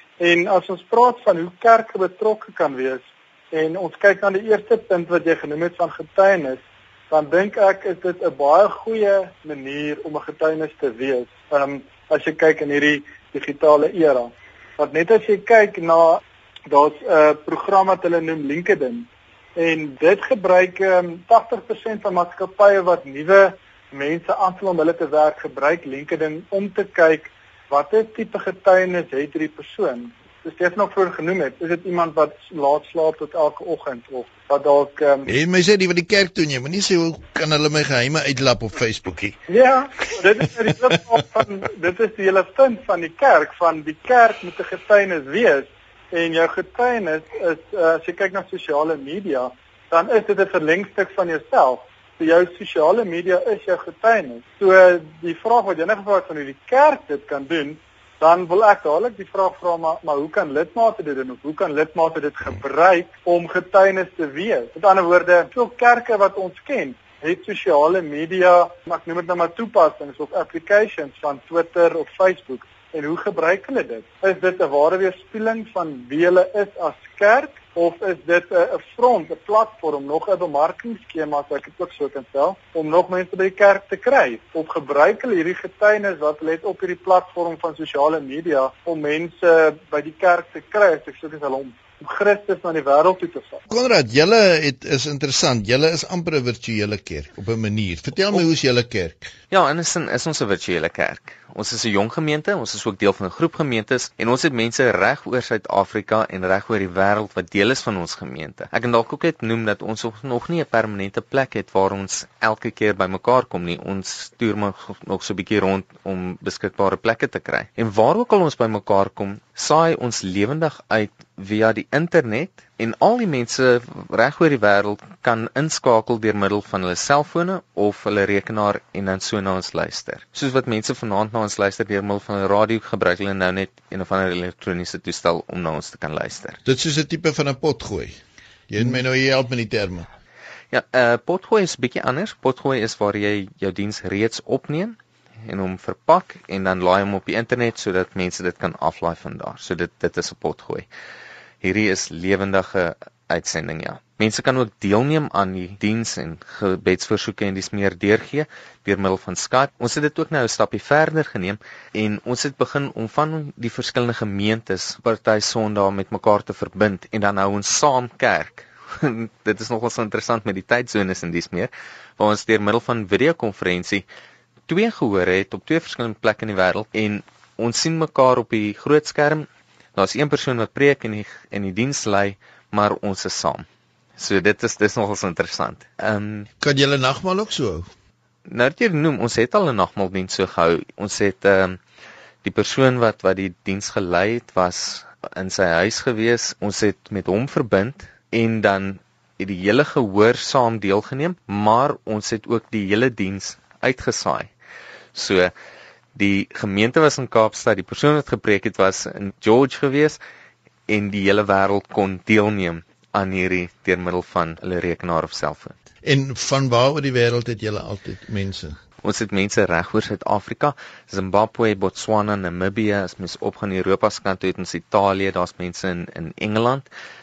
En as ons praat van hoe kerke betrokke kan wees en ons kyk na die eerste punt wat jy genoem het van getuienis, dan dink ek is dit 'n baie goeie manier om 'n getuienis te wees. Ehm um, as jy kyk in hierdie digitale era. Want net as jy kyk na daar's 'n uh, program wat hulle noem LinkedIn en dit gebruik um, 80% van maatskappye wat nuwe mense aanvul om hulle te werk gebruik LinkedIn om te kyk watter tipe getuienis het hierdie persoon. Soos Stefan ook vroeër genoem het, is dit iemand wat laat slaap tot elke oggend of wat dalk ehm um, Hey, my sê die wat die kerk doen jy, moenie sê hoe kan hulle my geheime uitlap op Facebookie. Ja, dit is die punt van dit is die hele punt van die kerk van die kerk moet 'n getuienis wees en jou getuienis is uh, as jy kyk na sosiale media, dan is dit 'n verlengstuk van jouself vir jou sosiale media is jou getuienis. So die vraag wat jy net gevra het van hoe die kerk dit kan doen, dan wil ek dadelik die vraag vra maar maar hoe kan lidmate dit doen of hoe kan lidmate dit gebruik om getuienis te wees? Met ander woorde, veel kerke wat ons ken, het sosiale media, ek noem dit nou maar toepassings of applications van Twitter of Facebook. En hoe gebruik hulle dit? Is dit 'n ware weerspieëling van wie hulle is as kerk of is dit 'n front, 'n platform, nog 'n bemarkingsskema as ek dit ook so kan stel, om nog mense by die kerk te kry? Of gebruik hulle hierdie getuienis wat hulle het op hierdie platform van sosiale media om mense by die kerk te kry? Ek sê dit is hulle om Christus na die wêreld toe te vat. Konrad, julle het is interessant. Julle is amper 'n virtuele kerk op 'n manier. Vertel my hoe's julle kerk? Ja, in 'n sin is ons 'n virtuele kerk. Ons is 'n jong gemeente, ons is ook deel van 'n groep gemeentes en ons het mense reg oor Suid-Afrika en reg oor die wêreld wat deel is van ons gemeente. Ek kan dalk ook net noem dat ons nog nie 'n permanente plek het waar ons elke keer bymekaar kom nie. Ons toer maar nog so 'n bietjie rond om beskikbare plekke te kry. En waar ook al ons bymekaar kom, saai ons lewendig uit via die internet en al die mense reg oor die wêreld kan inskakel deur middel van hulle selfone of hulle rekenaar en dan so na ons luister. Soos wat mense vanaand na ons luister deur middel van 'n radio gebruik hulle nou net een of ander elektroniese toestel om na ons te kan luister. Dit soos 'n tipe van 'n potgooi. Jy het my nou hier help met die terme. Ja, 'n uh, potgooi is bietjie anders. Potgooi is waar jy jou diens reeds opneem en hom verpak en dan laai hom op die internet sodat mense dit kan aflaai van daar. So dit dit is 'n potgooi. Hierdie is lewendige uitsending ja. Mense kan ook deelneem aan die diens en gebedsversoeke en dis meer deurgee deur middel van Skype. Ons het dit ook nou 'n stapie verder geneem en ons het begin om van die verskillende gemeentes party Sondag met mekaar te verbind en dan hou ons saam kerk. dit is nogal so interessant met die tydsones en dis meer waar ons deur middel van videokonferensie twee gehoor het op twee verskillende plekke in die wêreld en ons sien mekaar op die groot skerm Daar's een persoon wat preek en die en die diens lei, maar ons is saam. So dit is dis nogals interessant. Ehm um, kan julle nagmaal ook so hou? Nou dit noem, ons het al 'n nagmaaldiens so gehou. Ons het ehm um, die persoon wat wat die diens gelei het was in sy huis gewees. Ons het met hom verbind en dan het die hele gehoor saam deelgeneem, maar ons het ook die hele diens uitgesaai. So Die gemeente was in Kaapstad, die persoon wat gepreek het was in George gewees en die hele wêreld kon deelneem aan hierdie deur middel van hulle rekenaar of selfoon. En van waar oor die wêreld het julle altyd mense? Ons het mense reg oor Suid-Afrika, Zimbabwe, Botswana, Namibië, as mens opgaan Europa se kant toe, het ons Italië, daar's mense in in Engeland.